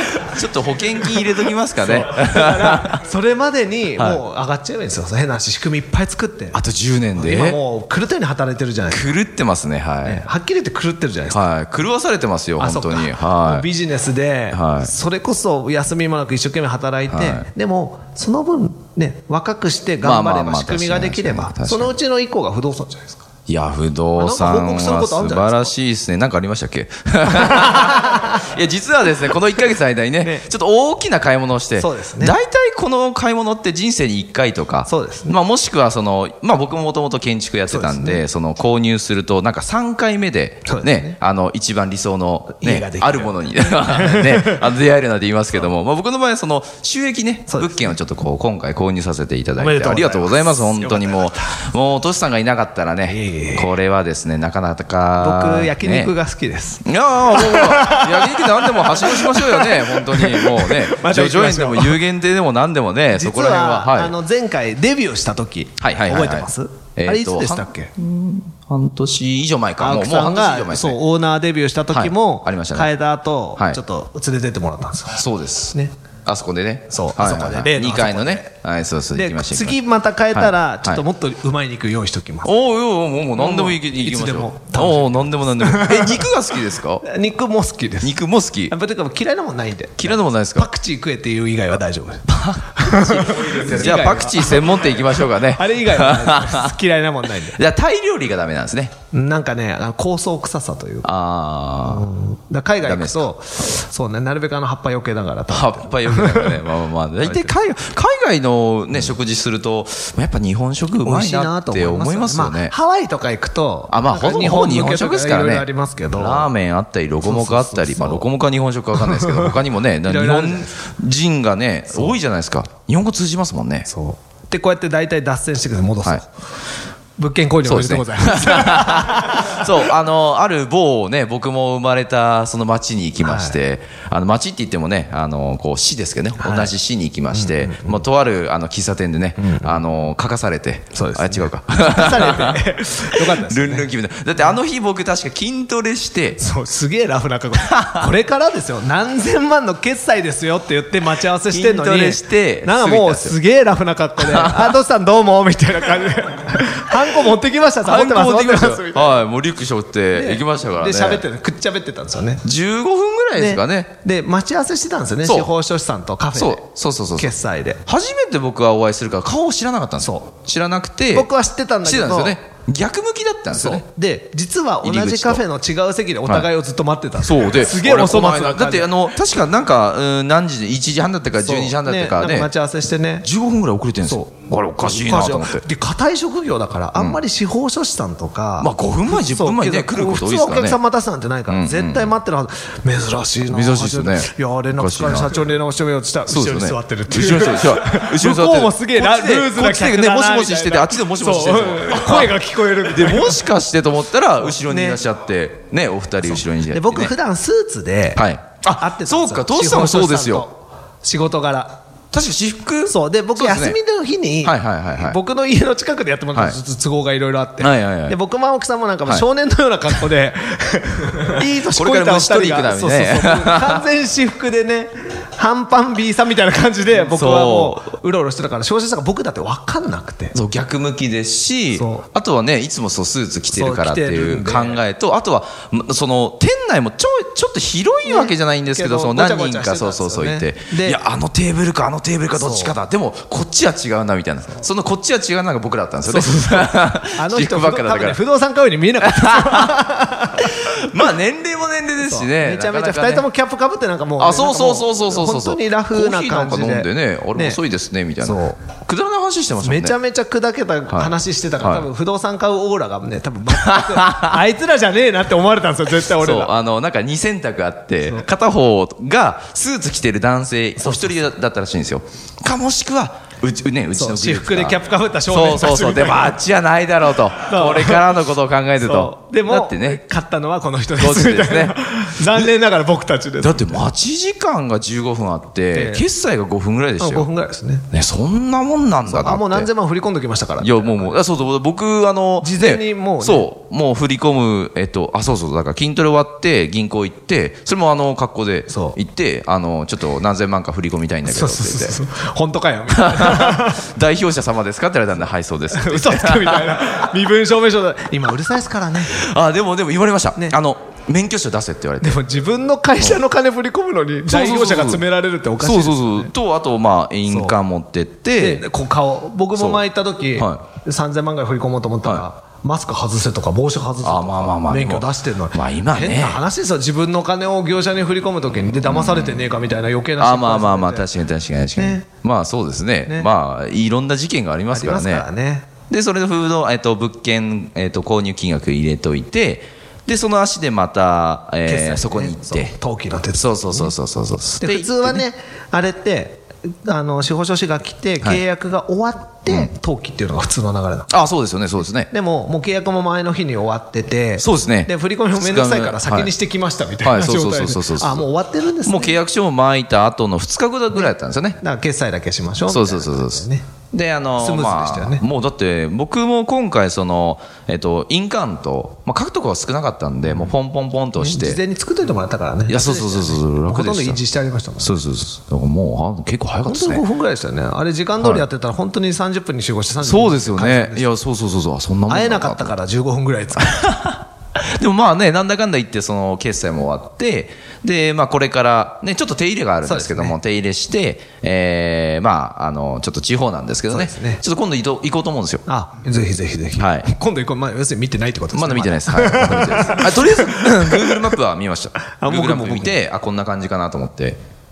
ちょっと保険金入れときますかね。それまでに、もう上がっちゃえばいいんですよ。変な話、仕組みいっぱい作って。あと10年今で。もう狂ったように働いてるじゃないです狂ってますね、はか。い。はっきり言って狂ってるじゃないですか。はい。狂わされてますよ、あ本当そっに。かもうはビジネスで、はいそれこそ休みもなく一生懸命働いて、はでもその分ね若くして頑張まあまれあばまあ仕組みができれば、確かに確かそにのうちの以降が不動産じゃないですかい。いや、不動なんか報産告するはことあ素るんじゃない晴でらしいですね。なんかありましたっ けいや、実はですね、この1ヶ月の間にねね、ちょっと大きな買い物をして、そうですね大体この買い物って人生に1回とか、そうですねまあ、もしくはその、まあ、僕ももともと建築やってたんで、その購入すると、なんか3回目でそう、ですねね、あの、一番理想の、家ねがで、きるあるものに、ね、 あの出会えるなんて言いますけども、まあ、僕の場合はその収益ね、そうで物す件をちょっとこう、今回購入させていただいおめて、でとあうございますりがとうございます、本当にもう、もう、トシさんがいなかったらね、これはですね、なかなか、僕焼肉ねが好きです、いやーもうほら焼肉なんでもはしごしましょうよ ね、本当に、もうね、また叙行きましょう々苑でも有限亭でもなんでもね、そ実こはら辺は、あはい。の前回デビューした時、はいはいはいはい覚えてます、えーとあれいつでしたっけ半年以上前か、も青う木もうさ半ん年以上前がですそうね。オーナーデビューした時も、はいありましたね変えた後、はいちょっと連れてってもらったんですよそうです。ねあそこでね。そうはいはいあそはこいで例の2階のね。はい、そうそう、行きでました。行き次また変えたら、はいちょっともっとうまい肉用意しておきまましたす、おうおうおうもうもう何でも行き行きましもょうもういつう。でもおお何でも何でも。え、肉が好きですか肉も好きです肉も好きや。っぱりでも嫌いなもんないんで嫌いでもないですパかクチー食えっていう以外は大丈夫ですじゃあパクチー専門店行きましょうかね。あれ以外は大丈 夫です嫌いなもんないんで じゃあタイ料理がダメなんですね。なんかねあの香草臭さというかあだから海外行くとそうねなるべくあの葉っぱよけながらあ。葉っぱよくなんかね。まあま あまあ。大体海外海外のね、食事すると、やっぱ日本食う美ま味いしいななっとて思いますよまあね。ハワイとか行くとあ、まあ、なんほぼほぼ日本食ですからいろいね。ろありますけどラーメンあったり、ロコモコあったり、そうそうそうそうまあ、ロコモコは日本食かわかんないですけど、他にもね、ないろ日 いろある本人がね、多いじゃないですか。日本語通じますもんね。そうでこうやって大体脱線してください戻す、はい物件購入おめでとうございます そう、あの、ある某ね、僕も生まれたその町に行きまして、あの、町って言ってもね、あの、こう、市ですけどね、同じ市に行きまして、まあ、とある、あの、喫茶店でね、あの、書かされて、そうですねあ、違うか。 さ れてよかったですルンルン気分で。だってあの日僕確か筋トレして、そうすげえラフな 格好これからですよ何千万の決済ですよって言って待ち合わせしてんのに筋トレしてなんかもうすすげえラフな格好で「あどうしたんどうも」みたいな感じで「ハンコ持ってきましたさ持ってます持ってます」みたいなはい、もうリュック背負って行きましたからね。で喋ってるくっちゃべってたんですよね15分ぐらいですかね。で待ち合わせしてたんですよねそう司法書士さんとカフそうェでそうそうそうそう決済で初めて僕はお会いするから顔を知らなかったんですよ。知らなくて。僕は知ってたんだ知けってたんですどよね。逆向きだったんですそようね。で実は同じカフェの違う席でお互いをずっと待ってたんですそうで、すげえお粗あれ末この間なだ感っじてあの、確かなんか、うん何時で、1時半だったか12時半だったかそうねなんねか、待ち合わせしてね15分ぐらい遅れてるんですよ。あれおかしいなと思って。で固い職業だからあんまり司法書士さんとか、まあ5分前、10分前にね、そう来ること多いですから普通はお客ねさん。待たせなんてないから、うんうん絶対待ってるはず珍しいな珍しいですよねいや連絡つかない社長に連絡してみようとしたら後ろに座ってるっていう後ろに座ってる。後ろに座ってる。向こうもすげえラこっちでルーズこなっちで客ね、だなもしもししてみたて、いなあっちでもしもししてそうて。声が聞こえるみたいで、なもしかしてと思ったら、後ろにいらっしゃって、ね、お二人後ろにいらっしゃってね。で僕普段スーツで、はいあ会ってたんですよそうかトシさんもそうですよ司法書士さんと仕事柄確か私服そうで僕そうですね休みの日にはいはいはいはい僕の家の近くでやってもらったんですはちょっと都合がいろいろあってはいはいはいで僕も青木さんもなんかもうはい少年のような格好 でこれから虫取り行くなみたいないい年こいたお二人がそうそうそう完全私服でね半パン B さんみたいな感じで僕はもううろうろしてたから小説さんが僕だって分かんなくてそう逆向きですしそうあとはねいつもそうスーツ着てるからっていそうう考着てるんでえとあとはんその店内もちょちょっと広いわけじゃないんですけど、ねそのけど何人かごちゃそごうちゃそしてたんうそういですよてねでいやあのテーブルかあのテーブルかどっちかだでもこっちは違うなみたいなそのこっちは違うなが 僕らだったんですよねあの私人服不動ばっかだった多か分ねら 不動産買うように見えなかったまあ年齢も年齢ですしねめちゃめちゃ2人ともキャップかぶってなんかもうあそうそうそうそうそうそう本当にラフな感じでコーヒーなんか飲んでねあれ遅いですねみたいなくだらない話してましたもんねめちゃめちゃ砕けた話してたから、多分不動産買うオーラがね 多分全くあいつらじゃねえなって思われたんですよ絶対俺そうらあのなんか2選択あって片方がスーツ着てる男性お一人だったらしいんですよかもしくはうち,、ね、うちそのう私服でキャップかかぶった少そう年たそうちそうみたでいもあなっちじゃないだろうとそうこれからのことを考えるそとうでもだってね買ったのはこの人でこっちすみでたすいねな 残念ながら僕たちですだって待ち時間が15分あって、ええ決済が5分ぐらいでした5よ、分ぐらいですねね、そんなもんなんだなってあもう何千万振り込んできましたからいやもうもうあそうそう僕あの事前にもうねねそうもう振り込むえっとあそうそうだから筋トレ終わって銀行行ってそれもあの格好でそ行うってあのちょっと何千万か振り込みたいんだけどそうってそ言うってそうそう本当かよみたい な代表者様ですかって言われたんではいそうですって嘘つけみたいな 身分証明書だ今うるさいですからね あでもでも言われました、ねあの免許証出せって言われてでも自分の会社の金振り込むのに代表者が詰められるっておかしいそうですそようそうとあとまあ印鑑持ってってでこう顔僕も前行った時、そうは3000万ぐらい振り込もうと思ったら、マスク外せとか帽子外せとかあまあまあまあ免許出してるのに、まあ今ね変な話ですよ自分の金を業者に振り込む時にで騙されてねえかみたいな余計なあまあまあまあ失敗確かに確かに確かに、ねまあそうですねねまあいろんな事件がありますすかるらんでありねますからねでそれでフード、えっと物件、えっと購入金額入れといてでその足でまた、えー決済ねそこに行ってそう登記の手続きそうそうそうそうそうそうそうで普通はねあれってあの司法書士が来てはい契約が終わって、登記っていうのが普通の流れなのあそうですよねそうですねでも、もう契約も前の日に終わってて、そうですねで振り込みもめんどくさいから先にしてきましたみたいはない状態ではいそうそうそうそうそうあもう終わってるんですね、もう契約書も巻いた後の2日後ぐらいだったんですよねだから決済だけしましょうみたそいうなそうそうそうねであのスムーズでしたよねまあ、もうだって僕も今回その、えっと印鑑と、まあ、書くとこは少なかったんでもうポンポンポンとして、事前に作っといてもらったからねいやそうそうそうそうほ楽とでんどした維持してありましたもんねそうそうそうだからもうあ結構早かっ本たです当ねに5分ぐらいでしたよねあれ時間通りやってたら本当に30分に集合して30分そうですよね。いや、そうそうそうそう、あそんなもん会えなかったら。から15分ぐらい使う でもまあね、なんだかんだ言って、その決済も終わって、で、まあこれから、ね、ちょっと手入れがあるんですけども、そ手入れして、えー、まあ、あの、ちょっと地方なんですけどね、そうですねちょっと今度移動行こうと思うんですよ。あぜひぜひぜひ、はい今度行こう、まあ、要するに見てないってことですねまだ見てないです。はい。まだ見てないですあとりあえず、Google マップは見ました。あ Google 僕マもップ見て、あ、こんな感じかなと思って、